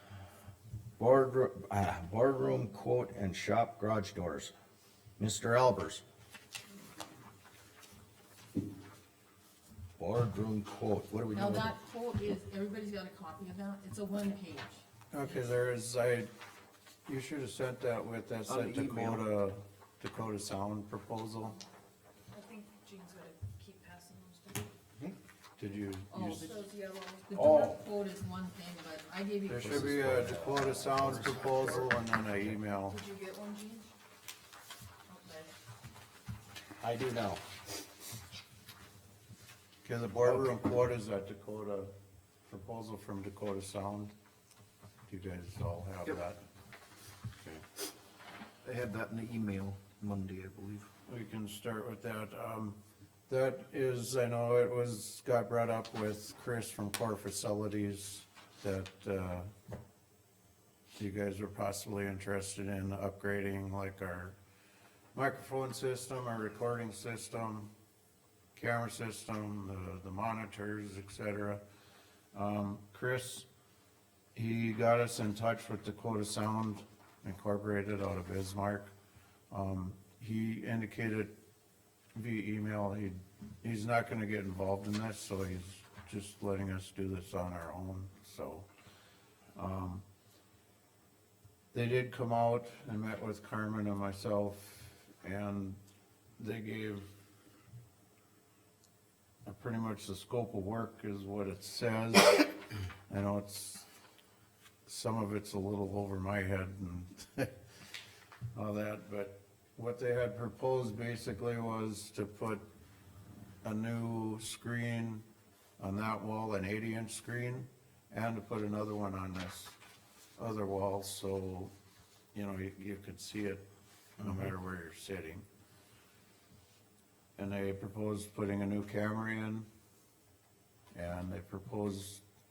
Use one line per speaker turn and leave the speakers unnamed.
Boardroom, uh, boardroom quote and shop garage doors. Mr. Albers. Boardroom quote, what are we
Now,
doing?
that quote is, everybody's got a copy of that, it's a one page.
Okay, there is, I, you should have sent that with that said
On the email.
Dakota, Dakota Sound proposal.
I think Jean's gonna keep passing those down.
Did you,
Oh,
you-
the-
Those yellow.
the
Oh.
dark quote is one thing, but I gave you.
there should be a Dakota Sound proposal and then an email.
Did you get one, Jean? Okay.
I do now.
Cause the boardroom quote is that Dakota, proposal from Dakota Sound. Do you guys all have
Yep.
that?
I had that in the email Monday, I believe.
We can start with that. Um, that is, I know it was, got brought up with Chris from Core Facilities that, uh, you guys were possibly interested in upgrading like our microphone system, our recording system, camera system, the, the monitors, et cetera. Um, Chris, he got us in touch with Dakota Sound Incorporated out of Bismarck. Um, he indicated via email, he, he's not gonna get involved in this, so he's just letting us do this on our own, so. um, They did come out and met with Carmen and myself, and they gave uh, pretty much the scope of work is what it says. I know it's, some of it's a little over my head and all that, but what they had proposed basically was to put a new screen on that wall, an eighty-inch screen, and to put another one on this other wall, so, you know, you, you could see it no matter where you're sitting. And they proposed putting a new camera in, and they proposed